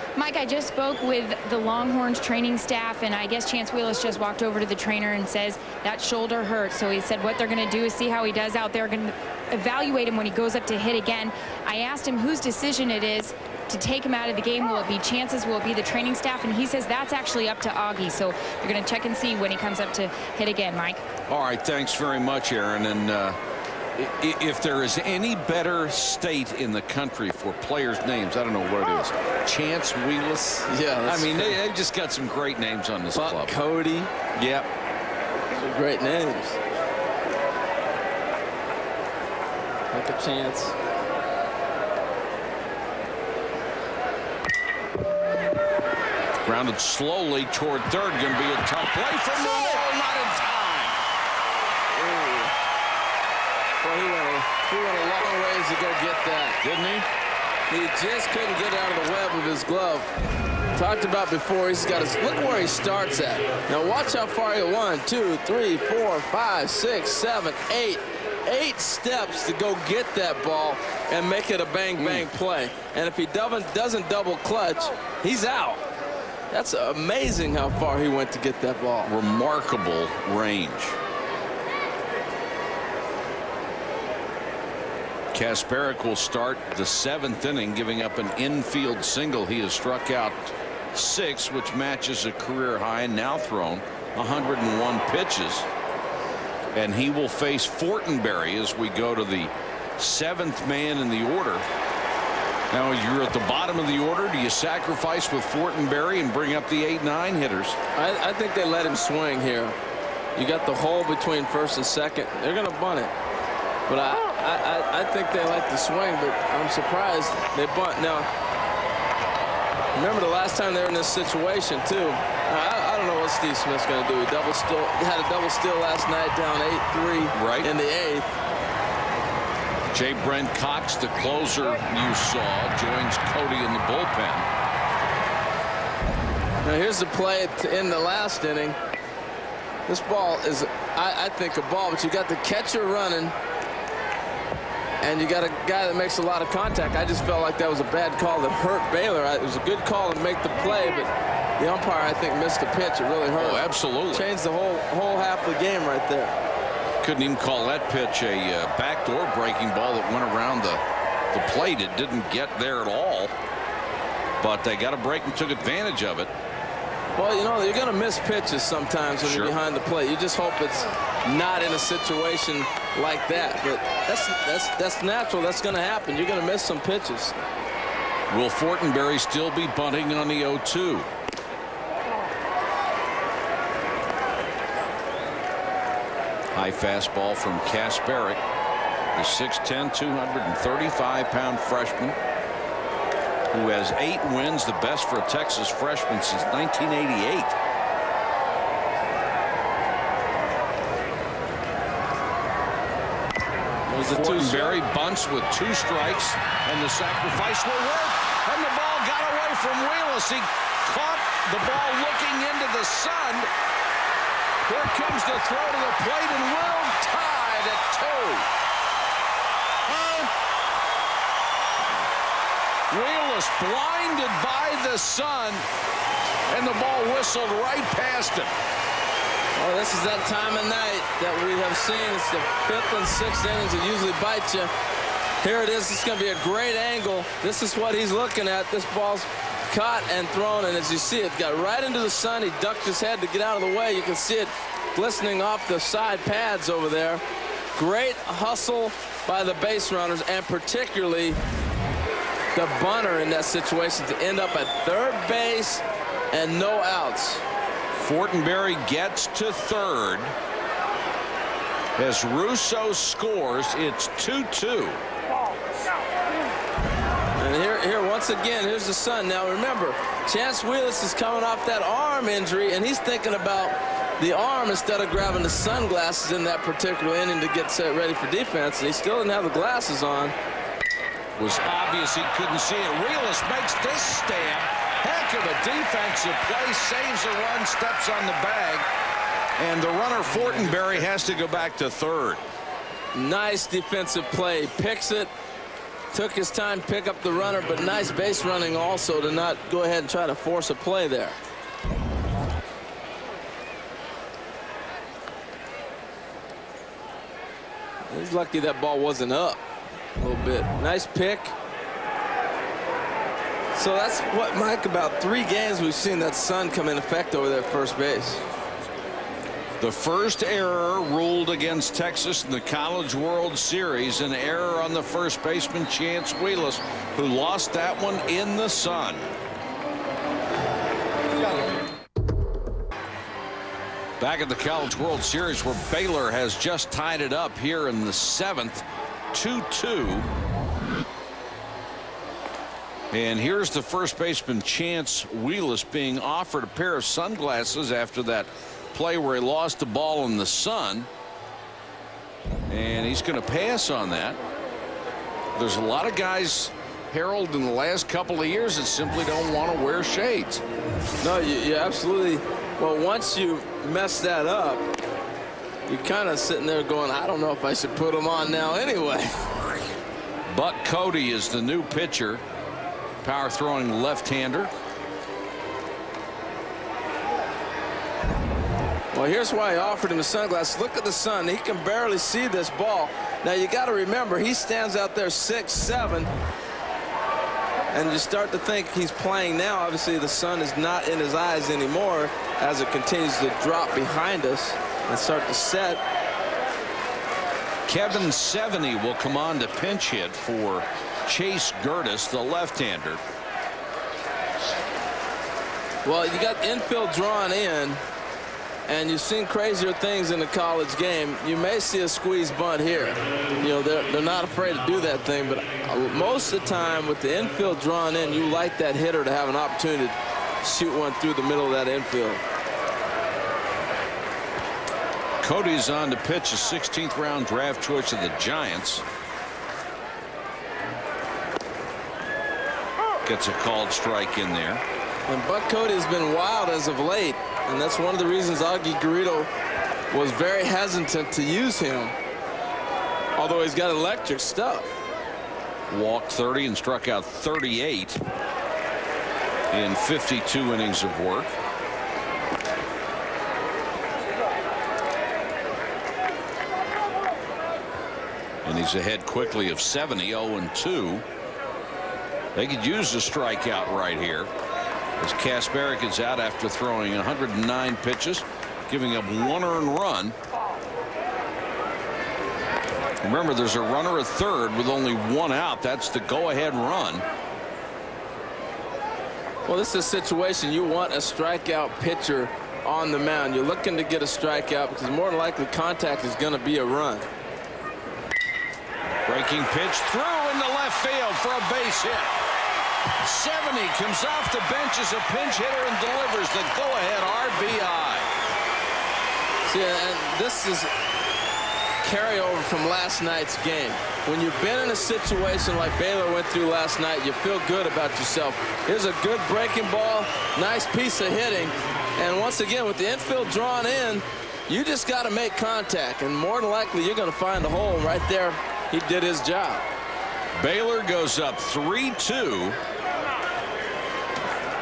Mike, I just spoke with the Longhorns training staff, and I guess Chance Wheeless just walked over to the trainer and says that shoulder hurts. So he said what they're going to do is see how he does out there, going to evaluate him when he goes up to hit again. I asked him whose decision it is to take him out of the game. Will it be Chance's? Will it be the training staff? And he says that's actually up to Augie. So they're going to check and see when he comes up to hit again, Mike. All right, thanks very much, Erin. And uh, if there is any better state in the country for players' names, I don't know what it is. Chance Wheeless. Yeah, I mean, they, they've just got some great names on this Buck club. Cody. Yep. Some great names. Like a chance. Grounded slowly toward third. Going to be a tough play for Moore. Not in time. Well, he went, a, he went a long ways to go get that. Didn't he? He just couldn't get out of the web of his glove. Talked about before, he's got his, look where he starts at. Now watch how far he one, two, three, four, five, six, seven, eight. Eight steps to go get that ball and make it a bang hmm. bang play. And if he doesn't doesn't double clutch, he's out. That's amazing how far he went to get that ball. Remarkable range. Kasparek will start the seventh inning, giving up an infield single. He has struck out six, which matches a career high, and now thrown 101 pitches. And he will face Fortenberry as we go to the seventh man in the order. Now you're at the bottom of the order. Do you sacrifice with Fortenberry and bring up the 8-9 hitters? I, I think they let him swing here. You got the hole between first and second. They're going to bunt it. But I, I, I, think they like to swing, but I'm surprised they bunt. Now, remember the last time they were in this situation, too. I, I don't know what Steve Smith's going to do. He double still, had a double steal last night down 8-3 right. in the eighth. J. Brent Cox, the closer you saw, joins Cody in the bullpen. Now here's the play to end the last inning. This ball is, I, I think, a ball, but you got the catcher running. And you got a guy that makes a lot of contact. I just felt like that was a bad call that hurt Baylor. It was a good call to make the play, but the umpire, I think, missed the pitch. It really hurt. Oh, absolutely. Changed the whole whole half of the game right there. Couldn't even call that pitch a uh, backdoor breaking ball that went around the, the plate. It didn't get there at all. But they got a break and took advantage of it. Well, you know, you're going to miss pitches sometimes when Sure. you're behind the plate. You just hope it's not in a situation like that. But that's that's that's natural. That's going to happen. You're going to miss some pitches. Will Fortenberry still be bunting on the 0-2? High fastball from Kasparek, the 6'10", 235-pound freshman who has eight wins, the best for a Texas freshman since 1988. There's the two Fortenberry bunts with two strikes, and the sacrifice will work. And the ball got away from Wheeless. He caught the ball looking into the sun. Here comes the throw to the plate, and Will tied at two. Wheeless blinded by the sun, and the ball whistled right past him. Oh, this is that time of night that we have seen. It's the fifth and sixth innings that usually bite you. Here it is. It's going to be a great angle. This is what he's looking at. This ball's caught and thrown, and as you see it, got right into the sun. He ducked his head to get out of the way. You can see it glistening off the side pads over there. Great hustle by the base runners, and particularly the bunter in that situation to end up at third base and no outs. Fortenberry gets to third. As Russo scores, it's 2-2. And here, here once again, here's the sun. Now remember, Chance Wheeless is coming off that arm injury, and he's thinking about the arm instead of grabbing the sunglasses in that particular inning to get set ready for defense. And he still didn't have the glasses on. Was obvious he couldn't see it. Wheeless makes this stand. Heck of a defensive play. Saves a run, steps on the bag. And the runner Fortenberry has to go back to third. Nice defensive play. Picks it. Took his time pick up the runner, but nice base running also to not go ahead and try to force a play there. He's lucky that ball wasn't up a little bit. Nice pick. So that's what, Mike, about three games we've seen that sun come in effect over there at first base. The first error ruled against Texas in the College World Series, an error on the first baseman Chance Wheeless, who lost that one in the sun. Back at the College World Series where Baylor has just tied it up here in the seventh 2-2. And here's the first baseman Chance Wheeless being offered a pair of sunglasses after that play where he lost the ball in the sun. And he's going to pass on that. There's a lot of guys, Harold, in the last couple of years that simply don't want to wear shades. No, you, you absolutely. Well, once you mess that up, you're kind of sitting there going, I don't know if I should put them on now anyway. Buck Cody is the new pitcher. Power throwing left-hander. Well, here's why I offered him the sunglasses. Look at the sun. He can barely see this ball. Now, you got to remember, he stands out there six, seven, and you start to think he's playing now. Obviously, the sun is not in his eyes anymore as it continues to drop behind us and start to set. Kevin Sevigny will come on to pinch hit for Chase Gertis, the left-hander. Well, you got infield drawn in, and you've seen crazier things in the college game. You may see a squeeze bunt here. You know, they're, they're not afraid to do that thing, but uh, most of the time with the infield drawn in, you like that hitter to have an opportunity to shoot one through the middle of that infield. Cody's on to pitch a 16th round draft choice of the Giants. Gets a called strike in there. And Buck Cody has been wild as of late, and that's one of the reasons Augie Garrido was very hesitant to use him. Although he's got electric stuff. Walked 30 and struck out 38 in 52 innings of work. He's ahead quickly of Sevigny 0 and 2. They could use a strikeout right here as Kasparek is out after throwing 109 pitches giving up one earned run. Remember there's a runner at third with only one out. That's the go ahead run. Well this is a situation you want a strikeout pitcher on the mound. You're looking to get a strikeout because more than likely contact is going to be a run. Breaking pitch through into left field for a base hit. Sevigny comes off the bench as a pinch hitter and delivers the go-ahead RBI. See, uh, and this is carryover from last night's game. When you've been in a situation like Baylor went through last night, you feel good about yourself. Here's a good breaking ball, nice piece of hitting. And once again, with the infield drawn in, you just got to make contact. And more than likely, you're going to find a hole right there. He did his job. Baylor goes up 3-2.